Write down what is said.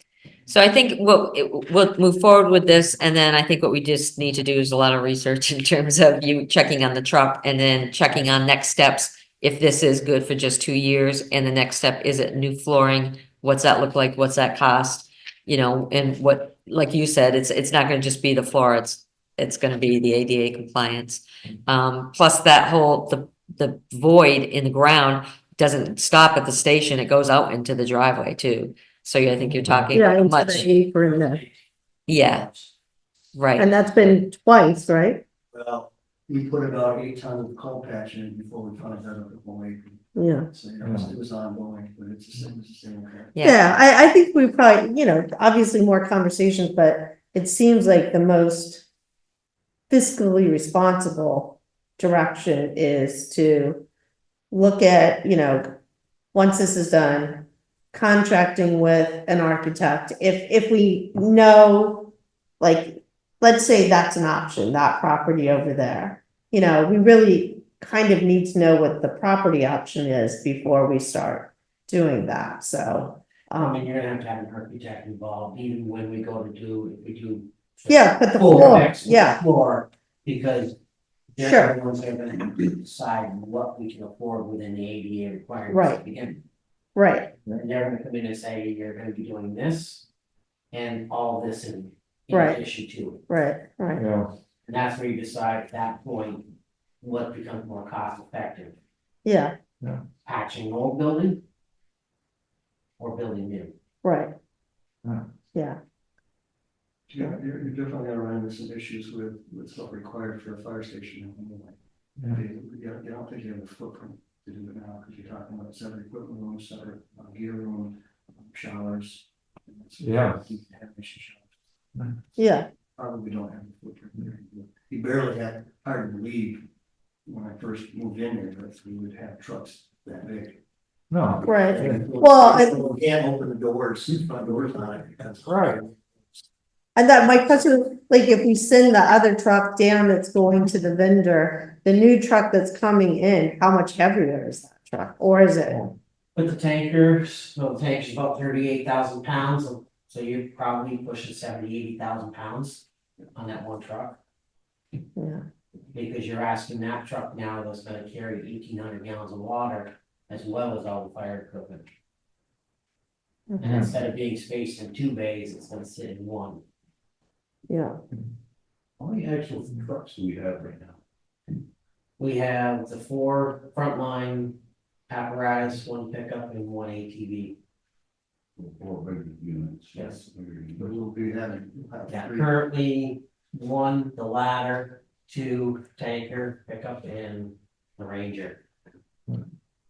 So I think what, it- we'll move forward with this, and then I think what we just need to do is a lot of research in terms of you checking on the truck and then checking on next steps. If this is good for just two years, and the next step is it new flooring, what's that look like, what's that cost? You know, and what, like you said, it's, it's not gonna just be the floor, it's, it's gonna be the ADA compliance. Um, plus that whole, the, the void in the ground doesn't stop at the station, it goes out into the driveway too. So yeah, I think you're talking yeah, about into much. the apron there. Yeah, right, And that's been twice, right? Well, we put about eight tons of coal patch in before we found out about the whole apron. Yeah. So you know, it was- it was ongoing, but it's the same, it's the same. kind. yeah, Yeah, I, I think we probably, you know, obviously more conversations, but it seems like the most fiscally responsible direction is to look at, you know, once this is done, contracting with an architect, if, if we know, like, let's say that's an option, that property over there. You know, we really kind of need to know what the property option is before we start doing that, so. I mean, Um, you're gonna have to have an architect involved even when we go to do, if we do. yeah, but the Floor, floor, next yeah, Floor, because. Sure. They're the ones that are gonna have to decide what we can afford within the ADA requirements. Right. to begin. right, And they're gonna come in and say, you're gonna be doing this. And all this in. in Right. addition to it. right, right, Yeah. And that's where you decide at that point, what becomes more cost effective, yeah, patching old building. Or building new. right. Yeah. Yeah, Yeah, you're, you're definitely gonna run into some issues with, with what's required for a fire station. in Illinois. They, they don't- they don't think you have the footprint to do it now, because you're talking about separate equipment room, separate uh, gear room, um, showers. Yeah. You have issue showers. yeah, probably don't have a footprint there. He barely had, hard to believe when I first moved in there, that we would have trucks that big. No. right, Well, I- You Can't open the doors, the front doors on it. because- Right. and that, my question, was, like, if we send the other truck down that's going to the vendor, the new truck that's coming in, how much heavier is that truck, or is it? With the tankers, so the tank's about thirty-eight thousand pounds, so- so you're probably pushing 70, 80,000 pounds on that one truck. Yeah. Because you're asking that truck now that's gonna carry eighteen hundred gallons of water as well as all the fire equipment. And instead of being spaced in two bays, it's gonna sit in one. Yeah, How many actual trucks do we have right now? We have the four frontline apparatus, one pickup and one ATV. Four big units. Yes. But we'll be having. we'll have Yeah, three. currently, one, the ladder, two, tanker, pickup and the ranger.